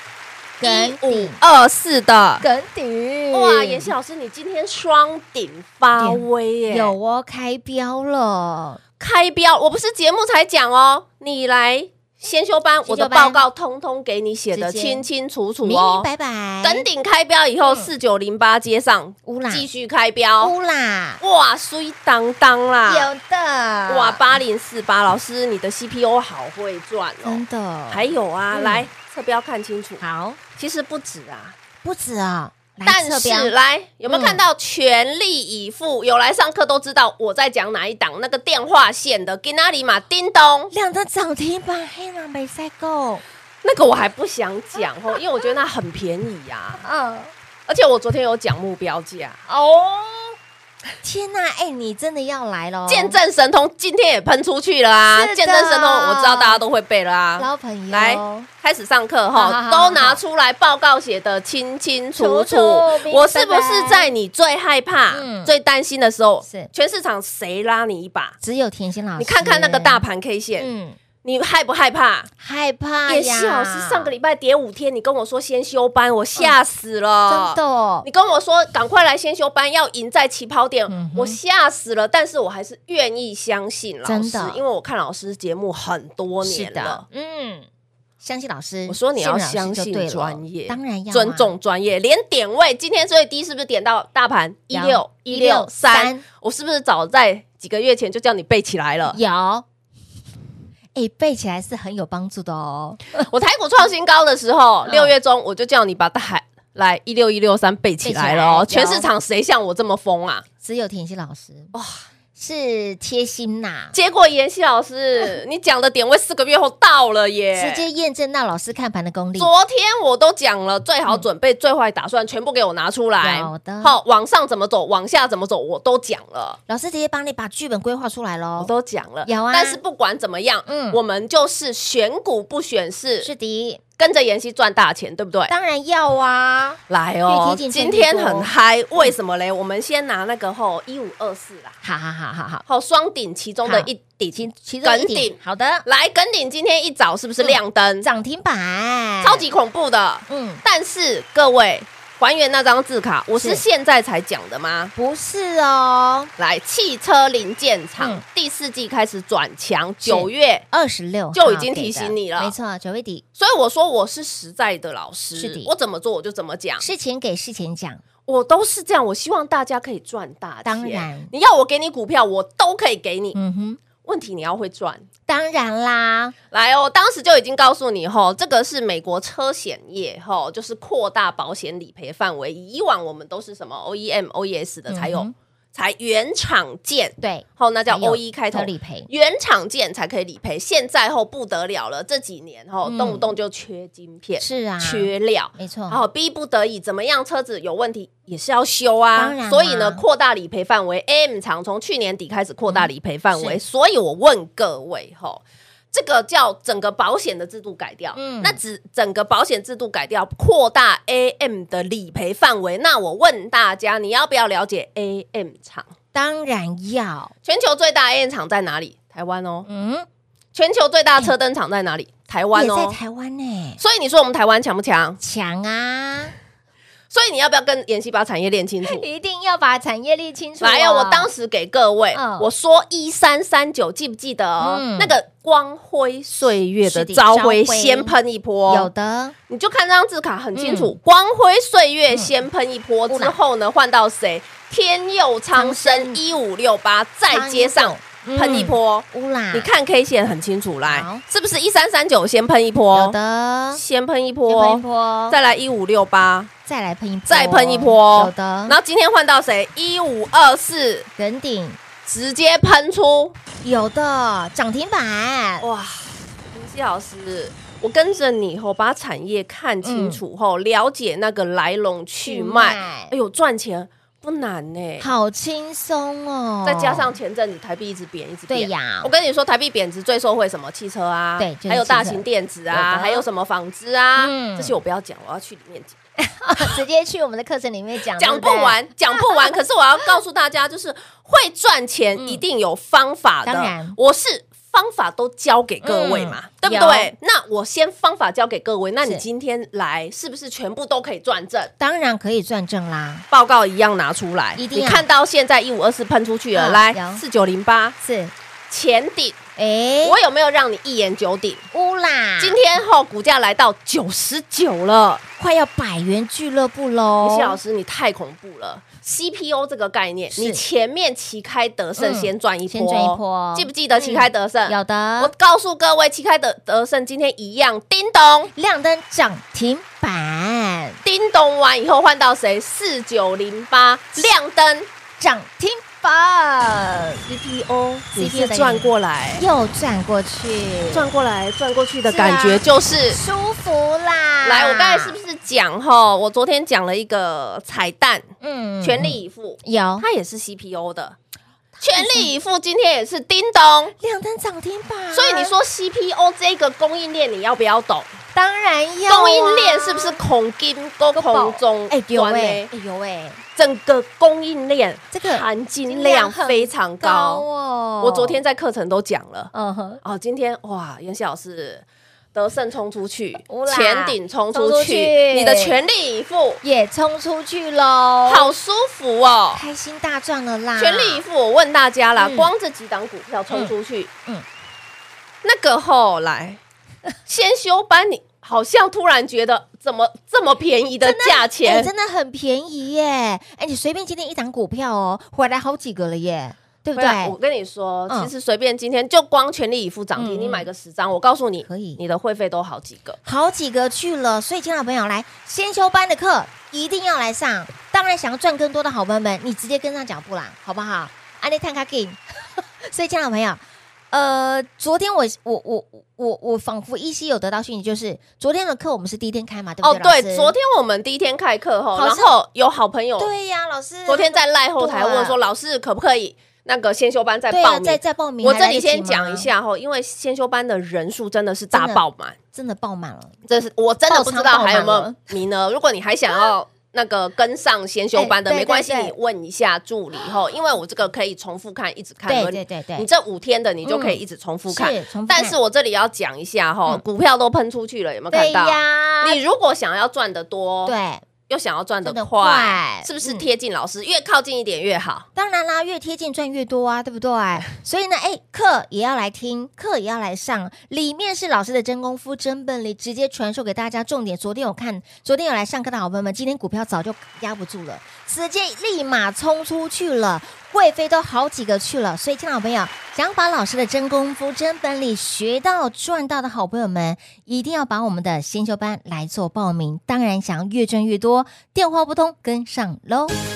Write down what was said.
跟五顶二四的，跟顶，哇！妍希老师，你今天双顶发威耶，有哦，开标了，开标，我不是节目才讲哦，你来先修班，修班我的报告通通给你写的直接清清楚楚明明哦。白白，等顶开标以后，四九零八接上，乌啦，继续哦开标，乌啦，哇！虽当当啦，有的，哇，，八零四八，老师你的 CPU 好会赚哦真。的，还有啊，嗯来侧标看清楚，好，其实不止啊，不止啊，来但侧标是来有没有嗯看到全力以赴？有来上课都知道我在讲哪一档，那个电话线的给哪里嘛，叮咚，两个涨停板，黑狼没赛够，那个我还不想讲 哦，因为我觉得那很便宜呀、啊，嗯，而且我昨天有讲目标价，哦，天哪，哎，你真的要来喽！见证神通今天也喷出去了啊哦是！的见证神通我知道大家都会背了啊。老朋友来，开始上课好好哈，好都拿出来报告写的清清楚楚楚楚明白。我是不是在你最害怕嗯、最担心的时候是，啊全市场谁拉你一把？只有甜心老师，你看看那个大，盘 K 线，嗯，你害不害怕？害怕哎叶呀，希老师哦上个礼拜跌五天，你跟我说先休班，我吓死了真。的哦你，跟我说赶快来先修班，要赢在起跑点，嗯哼我吓死了。但是我还是愿意相信老师真的，因为我看老师节目很多是年的了。，嗯，相信老师，我说你要信老师相就信对了专业，当然要啊尊重专业，连点位今天最低是不是点到大盘一有六一六163三？我是不是早在几个月前就叫你背起来 了？有。哎，背起来是很有帮助的哦。我台股创新高的时候，嗯六月中我就叫你把大海来一六一六三背起来了哦。背起来有全市场谁像我这么疯 啊？只有甜心老师哇是贴心呐，结果妍希 老师，你讲的点位四个月后到了耶！直接验证到老师看盘的功力。昨天我都讲了，最好准备、最坏打算全部给我拿出来。嗯有的好，往上怎么走，往下怎么走，我都讲了。老师直接帮你把剧本规划出来我喽。都讲了，有啊但是不管怎么样，嗯哦嗯，我们就是选股不选市，是的，跟着妍希赚大钱，对不对？当然要啊。来越哦，贴近今真理天多很嗨，为什么嘞？我们先拿那个吼一五二四啦，好好好好好， 好双顶其中的好一顶，其其中一梗点顶好的来梗顶今天一早是不是亮灯？涨停板，超级恐怖的。嗯，但是各位还原那张字卡，我是是现在才讲的吗？不是哦，来，汽车零件厂、嗯第四季开始转强，是九月，二十六就已经提醒你了没错，九月底所以我说我是实在的老师，是的我怎么做我就怎么讲，事前给事前讲，我都是这样。我希望大家可以赚大钱。当然你要我给你股票，我都可以给你。嗯哼，问题你要会赚。当然啦，来哦，当时就已经告诉你吼，这个是美国车险业吼，就是扩大保险理赔范围。以往我们都是什么 E OEM、OES 的才有，嗯哼才原厂件，对，吼，那叫还有 O E 开头车。理赔，原厂件才可以理赔，现在后不得了了。这几年吼，嗯动不动就缺晶片，是啊，缺料，没错，哦，逼不得已，怎么样？车子有问题也是要修啊当。然啦所以呢，扩大理赔范围，AM 厂从去年底开始扩大理赔范围。嗯是所以我问各位吼。这个叫整个保险的制度改掉，嗯那只整个保险制度改掉，扩大 AM 的理赔范围。那我问大家，你要不要了解 AM 厂？当然要，全球最大 AM 厂在哪里？台湾哦。嗯，全球最大车灯厂在哪里？台湾也在哦。台湾呢，所以你说我们台湾强不强？强啊，所以你要不要跟妍希把产业链清楚？ 一定要把产业链清楚哦，来啊呀！我当时给各位嗯，我说一三三九，记不记得哦嗯那个光辉岁月是的的朝朝晖晖先喷一有嗯波，的你就看这张字卡很清楚，光辉岁月先喷一波嗯之后呢，换到谁？天佑苍苍生生一五六八再接上喷一波，乌啦，你看 K 线很清楚，嗯好来是不是一三三九先喷一有波，的，先哦喷先喷一一波，波，再来一五六八，再来喷一波，再喷一波哦有的，然后今天换到谁？一五二四。人顶直接喷出有的涨停板，哇！林夕老师，我跟着你后，把产业看清楚后，了解那个来龙去去脉脉。哎呦，赚钱不难呢、好轻松哦，再加上前阵子台币一直贬，一直贬。对呀 我跟你说，台币贬值最受惠什么？汽车啊，对就是还有大汽车型电子有啊，的还有什么纺织啊，嗯这些我不要讲，我要去里面讲。直接去我们的课程里面讲，讲对不对，完，讲不完。可是我要告诉大家，就是会赚钱一定有方法的。嗯当然我是方法都教给各位嘛，嗯对不有对？那我先方法教给各位，那你是今天来是不是全部都可以赚正？当然可以赚正啦，报告一样拿出来，一定要你看到现在一五二四喷出去了，嗯来有四九零八是，前顶，哎，我有没有让你一言九鼎？乌啦，今天后股价来到九十九了，快要百元俱乐部妍喽希，老师，你太恐怖了。CPU 这个概念，是你前面旗开得胜嗯先赚一波，先赚一波哦嗯记不记得旗开得胜？有我的告诉各位，旗开得得胜今天一样，叮咚亮灯涨停板，叮咚完以后换到谁？四九零八亮灯涨停棒， CPO，你你是是转过来，又转过去，转过来，转过去的是啊啊感觉就是。舒服啦。来，我刚才是不是讲哈？我昨天讲了一个彩蛋，嗯哦全力以赴，有它也是 CPO 的，全力以赴，今天也是叮咚。亮灯涨停板？所以你说 CPO 这个供应链你要不要懂？当然要啊供应链是不是孔金跟孔中哎有端哎呢哎有哎，整个供应链这个含金量非常高。哦我昨天在课程都讲了，嗯哼，哦，今天哇，妍希老师得胜冲出去无啦，前顶冲冲出出去去，你的全力以赴，也冲出去喽，好舒服哦。开心大赚了啦！全力以赴，我问大家啦，啊嗯光这几档股票冲出去，嗯嗯那个后 来先修班，你好像突然觉得怎么这么便宜的价哎、钱？真的很便宜耶！哎、你随便今天一档股票哦，回来好几个了耶，对不对？啊我跟你说，嗯其实随便今天就光全力以赴涨嗯停，嗯你买个十张，我告诉你，可以你的会费都好几个。好几个去了，所以，亲爱的朋友，来先修班的课一定要来上。当然，想要赚更多的好朋友们，你直接跟上脚步啦，好不好？安利探卡 g 所以，亲爱的朋友，呃，昨天我我我我我仿佛依稀有得到讯息，就是昨天的课我们是第一天开嘛，对不哦，对？老对，师昨天我们第一天开课后，好然像后有好朋友对呀、老师昨天在赖后台对啊问说，老师可不可以那个先修班再对报啊，名在？在报名，我还这来里得及先吗讲一，下哈，因为先修班的人数真的是大真的爆满，真的爆满了。这是我真的不知爆道仓还有没爆满有名额。如果你还想 要那个跟上先修班的，哎对没关系，对对你问一下助理 吼，因为我这个可以重复看，一直看。对而对对对你这五天的你就可以一直重复看。是重复看但是我这里要讲一下哈嗯，股票都喷出去了，有没有对看到？呀，你如果想要赚得多，，对，又想要赚得赚得快快，是不是嗯贴近老师？越靠近一点越好。当然啦，越贴近赚越多啊，对不对？所以呢，哎，课也要来听，课也要来上，里面是老师的真功夫、真本领，直接传授给大家。重点，昨天有看，昨天有来上课的好朋友们，今天股票早就压不住了，直接立马冲出去了，贵妃都好几个去了。所以，亲爱的朋友，想把老师的真功夫、真本领学到赚到的好朋友们，一定要把我们的先修班来做报名。当然，想要越赚越多，电话不通，跟上喽。